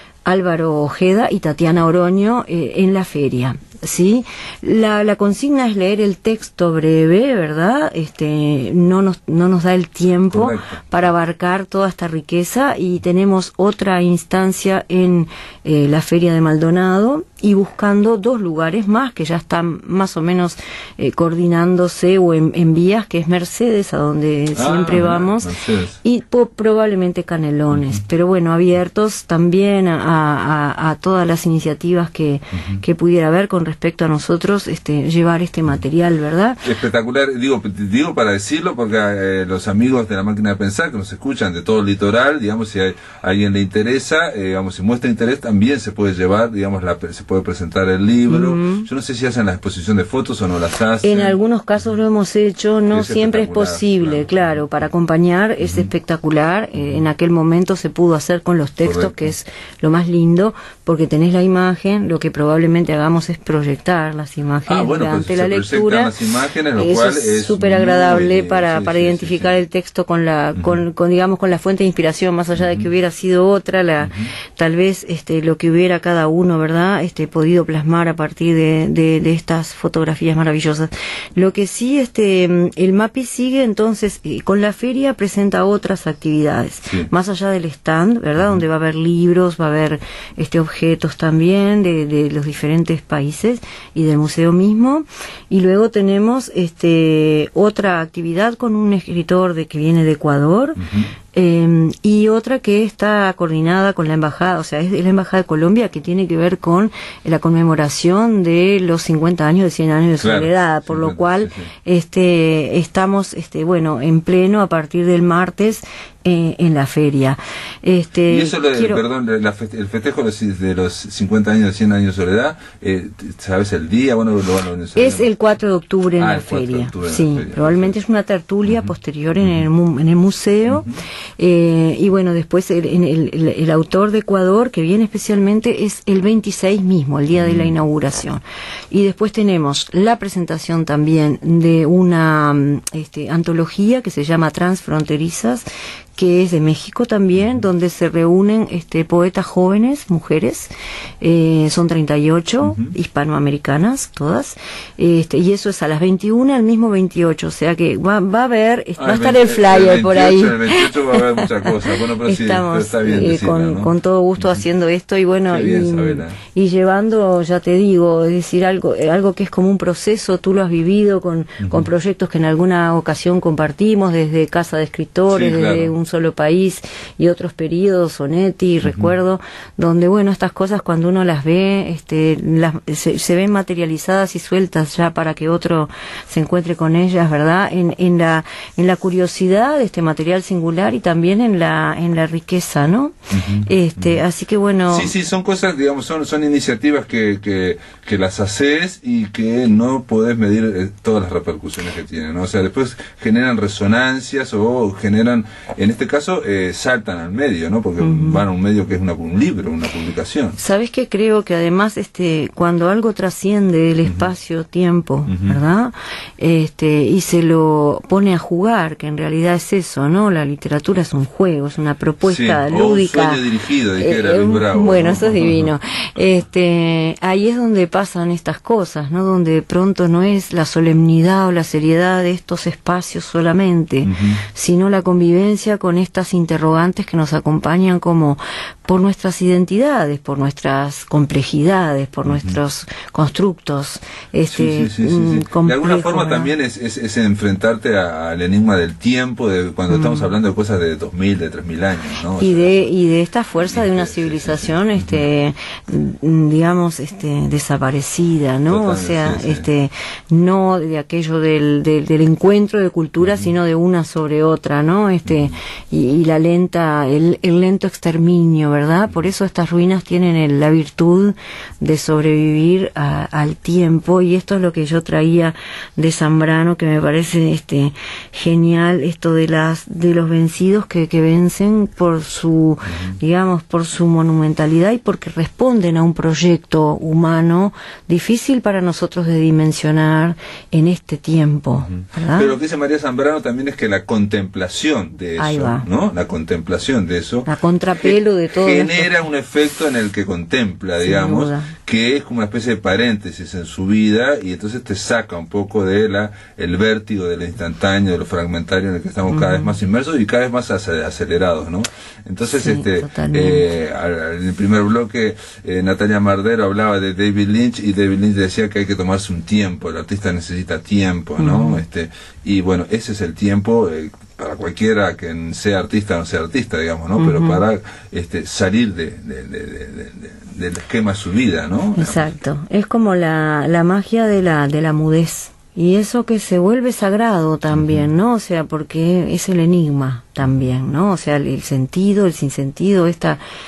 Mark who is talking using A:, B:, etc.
A: Álvaro Ojeda y Tatiana Oroño eh, en la feria. ¿Sí? La, la consigna es leer el texto breve, ¿verdad? Este, no nos, no nos da el tiempo
B: Correcto.
A: para abarcar toda esta riqueza y tenemos otra instancia en eh, la Feria de Maldonado y buscando dos lugares más que ya están más o menos eh, coordinándose o en, en vías, que es Mercedes, a donde
B: Ah,
A: siempre vamos,
B: Mercedes.
A: y po- probablemente Canelones, pero bueno, abiertos también a, a- a todas las iniciativas que, que pudiera haber con respecto a nosotros este, llevar este material, ¿verdad?
B: Espectacular, digo, digo para decirlo porque eh, los amigos de la máquina de pensar que nos escuchan de todo el litoral, digamos, si hay- a alguien le interesa, eh, digamos, si muestra interés, también se puede llevar, digamos, la, se puede presentar el libro. Yo no sé si hacen la exposición de fotos o no las hacen.
A: En algunos casos lo hemos hecho, no
B: Es
A: siempre es posible,
B: claro.
A: claro, para acompañar es espectacular. Eh, en aquel momento se pudo hacer con los textos,
B: Correcto.
A: que es lo más lindo, porque tenés la imagen, lo que probablemente hagamos es proyectar las imágenes
B: Ah, bueno, pues
A: durante la lectura.
B: las imágenes, lo
A: Eso
B: cual
A: es súper agradable para,
B: sí,
A: para
B: sí,
A: identificar
B: sí.
A: el texto con la, con, con, digamos, con la fuente de inspiración, más allá de que hubiera sido otra, la, tal vez este, lo que hubiera cada uno, ¿verdad? Este, podido plasmar a partir de, de, de estas fotografías maravillosas. Lo que sí, este, el MAPI sigue entonces, eh, con la feria presenta otras actividades, más allá del stand, ¿verdad? Donde va a haber libros, va a haber este objetos también de, de los diferentes países y del museo mismo. Y luego tenemos este otra actividad con un escritor de que viene de Ecuador. Eh, y otra que está coordinada con la embajada, o sea, es de la embajada de Colombia que tiene que ver con la conmemoración de los 50 años de 100 años de
B: Claro,
A: soledad, por lo
B: 50,
A: cual
B: sí, sí.
A: este estamos este bueno en pleno a partir del martes eh, en la feria. Este,
B: Y eso, lo de-
A: quiero-
B: perdón, la feste- el festejo de los, de los 50 años, de 100 años de soledad, eh, ¿sabes el día? Bueno, lo van a organizar.
A: Es el 4 de octubre en
B: Ah,
A: la
B: el 4 de
A: feria.
B: octubre en la
A: sí,
B: feria,
A: probablemente es una tertulia posterior en, el, en el museo. Eh, y bueno, después el, el, autor de Ecuador, que viene especialmente, es el 26 mismo, el día de la inauguración. Y después tenemos la presentación también de una mm, este, antología que se llama Transfronterizas, que es de México también, donde se reúnen este, poetas jóvenes, mujeres, eh, son 38, hispanoamericanas, todas, este, y eso es a las 21, al mismo 28, o sea que va, va a haber,
B: Ah,
A: va a estar
B: 20
A: el flyer por
B: 28,
A: ahí.
B: El 28 va a haber muchas cosas. Bueno, pero sí, pero
A: Estamos
B: está bien
A: eh, con,
B: ¿no?
A: con todo gusto haciendo esto y bueno
B: bien,
A: y, llevando ya te digo es decir algo algo que es como un proceso tú lo has vivido con, con proyectos que en alguna ocasión compartimos desde casa de escritores
B: Sí, claro.
A: desde un solo país y otros periodos Sonetti recuerdo donde bueno estas cosas cuando uno las ve este las, se, se ven materializadas y sueltas ya para que otro se encuentre con ellas verdad en, en la en la curiosidad de este material singular y también en la en la riqueza no este así que bueno
B: Sí, sí, son cosas, digamos, son, son iniciativas que, que, que las haces y que no podés medir eh, todas las repercusiones que tienen, ¿no? O sea, después generan resonancias o generan, en este caso eh, saltan al medio, ¿no? Porque van a un medio que es una, un libro, una publicación.
A: Sabes que creo que además, este, cuando algo trasciende el espacio-tiempo, ¿verdad? Este, y se lo pone a jugar, que en realidad es eso, ¿no? La literatura es un juego, es una propuesta lúdica.
B: un sueño dirigido, dijera
A: eh,
B: Bravo.
A: Bueno, eso es divino. Este, ahí es donde pasan estas cosas, ¿no? Donde de pronto no es la solemnidad o la seriedad de estos espacios solamente, sino la convivencia con estas interrogantes que nos acompañan como por nuestras identidades, por nuestras complejidades, por nuestros constructos. Este,
B: mm, de alguna forma también es, es, enfrentarte al enigma del tiempo, de cuando estamos hablando de cosas de 2000, de 3000 años. ¿no?
A: y, de, y de esta fuerza de una civilización, este, mm, digamos, este, desaparecida, ¿no? o sea, este, no de aquello del, del, encuentro de culturas, sino de una sobre otra, ¿no? Este, y, la lenta, el, el lento exterminio, ¿verdad? Por eso estas ruinas tienen la virtud de sobrevivir al tiempo y esto es lo que yo traía de Zambrano que me parece este genial esto de las de los vencidos que, que vencen por su digamos por su monumentalidad y porque responden a un proyecto humano difícil para nosotros de dimensionar en este tiempo.
B: Pero lo que dice María Zambrano también es que la contemplación de eso, ¿no? La contemplación de eso.
A: La contrapelo de todo
B: genera un efecto en el que contempla, digamos, que es como una especie de paréntesis en su vida y entonces te saca un poco de la el vértigo del instantáneo, de lo fragmentario en el que estamos cada vez más inmersos y cada vez más acelerados, ¿no? Entonces, este, eh, en el primer bloque, eh, Natalia Mardero hablaba de David Lynch y David Lynch decía que hay que tomarse un tiempo, el artista necesita tiempo, ¿no? Este, y bueno, ese es el tiempo eh, para cualquiera que sea artista o no sea artista, digamos, ¿no? Pero para este, salir de, del esquema de su vida, ¿no?
A: Exacto. Es como la, la magia de la, de la mudez. Y eso que se vuelve sagrado también, ¿no? O sea, porque es el enigma también, ¿no? O sea, el, sentido, el sinsentido, esta